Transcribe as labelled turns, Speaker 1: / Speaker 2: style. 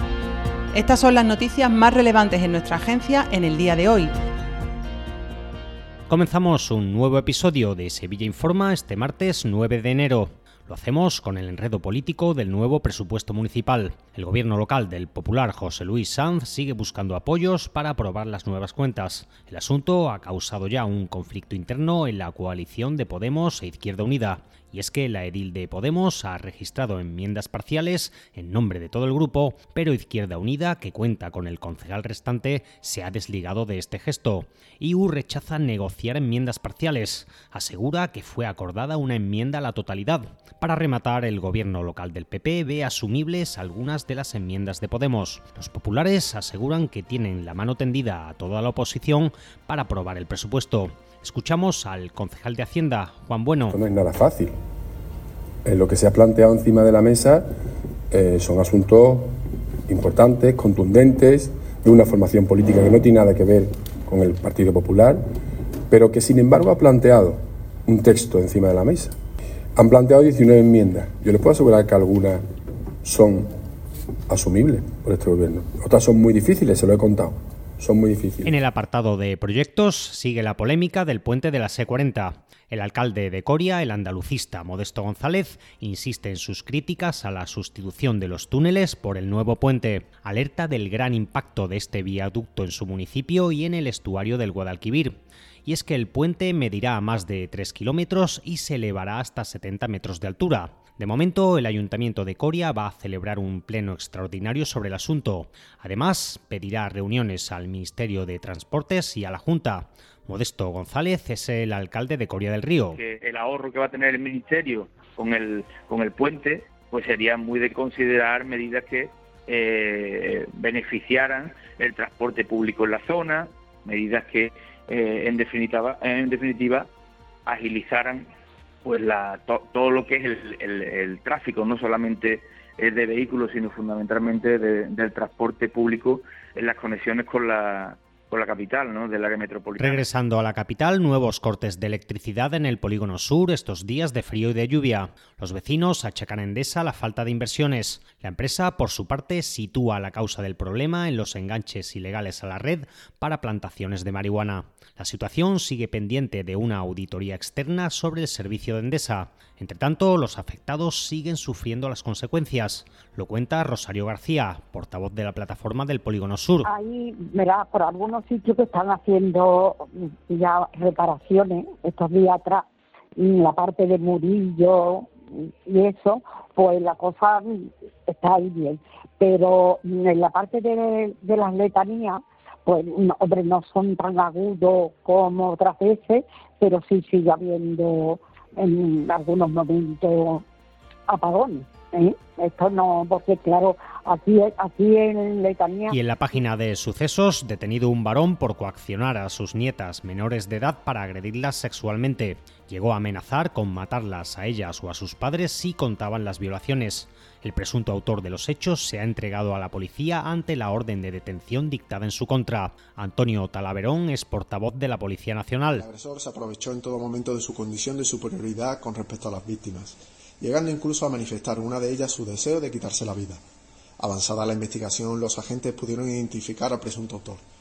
Speaker 1: Estas son las noticias más relevantes en nuestra agencia en el día de hoy.
Speaker 2: Comenzamos un nuevo episodio de Sevilla Informa este martes 9 de enero. Lo hacemos con el enredo político del nuevo presupuesto municipal. El gobierno local del popular José Luis Sanz sigue buscando apoyos para aprobar las nuevas cuentas. El asunto ha causado ya un conflicto interno en la coalición de Podemos e Izquierda Unida. Y es que la edil de Podemos ha registrado enmiendas parciales en nombre de todo el grupo, pero Izquierda Unida, que cuenta con el concejal restante, se ha desligado de este gesto. IU rechaza negociar enmiendas parciales. Asegura que fue acordada una enmienda a la totalidad. Para rematar, el gobierno local del PP ve asumibles algunas de las enmiendas de Podemos. Los populares aseguran que tienen la mano tendida a toda la oposición para aprobar el presupuesto. Escuchamos al concejal de Hacienda, Juan Bueno.
Speaker 3: No es nada fácil. Eh, lo que se ha planteado encima de la mesa eh, son asuntos importantes, contundentes, de una formación política que no tiene nada que ver con el Partido Popular, pero que sin embargo ha planteado un texto encima de la mesa han planteado 19 enmiendas. Yo les puedo asegurar que algunas son asumibles por este gobierno. Otras son muy difíciles, se lo he contado. Son muy difíciles.
Speaker 2: En el apartado de proyectos sigue la polémica del puente de la C40. El alcalde de Coria, el andalucista Modesto González, insiste en sus críticas a la sustitución de los túneles por el nuevo puente. Alerta del gran impacto de este viaducto en su municipio y en el estuario del Guadalquivir y es que el puente medirá más de 3 kilómetros y se elevará hasta 70 metros de altura. De momento, el Ayuntamiento de Coria va a celebrar un pleno extraordinario sobre el asunto. Además, pedirá reuniones al Ministerio de Transportes y a la Junta. Modesto González es el alcalde de Coria del Río.
Speaker 4: el ahorro que va a tener el Ministerio con el, con el puente, pues sería muy de considerar medidas que eh, beneficiaran el transporte público en la zona, medidas que eh, en, definitiva, en definitiva agilizaran pues la, todo lo que es el, tráfico, no solamente de vehículos, sino fundamentalmente del transporte público en las conexiones con la, con la capital, ¿no? del área metropolitana.
Speaker 2: Regresando a la capital, nuevos cortes de electricidad en el polígono sur estos días de frío y de lluvia. Los vecinos achacan a Endesa la falta de inversiones. La empresa, por su parte, sitúa la causa del problema en los enganches ilegales a la red para plantaciones de marihuana. La situación sigue pendiente de una auditoría externa sobre el servicio de Endesa. Entre tanto, los afectados siguen sufriendo las consecuencias. Lo cuenta Rosario García, portavoz de la plataforma del Polígono Sur.
Speaker 5: Ahí, verá, por algunos sitios que están haciendo ya reparaciones estos días atrás, la parte de Murillo y eso, pues la cosa está ahí bien. Pero en la parte de, de las letanías, pues hombre, no son tan agudos como otras veces, pero sí sigue habiendo en algunos momentos apagones. ¿Eh? Esto no, porque claro, aquí, aquí en Letanía...
Speaker 2: Y en la página de sucesos, detenido un varón por coaccionar a sus nietas menores de edad para agredirlas sexualmente. Llegó a amenazar con matarlas a ellas o a sus padres si contaban las violaciones. El presunto autor de los hechos se ha entregado a la policía ante la orden de detención dictada en su contra. Antonio Talaverón es portavoz de la Policía Nacional.
Speaker 6: El agresor se aprovechó en todo momento de su condición de superioridad con respecto a las víctimas llegando incluso a manifestar una de ellas su deseo de quitarse la vida. Avanzada la investigación, los agentes pudieron identificar al presunto autor,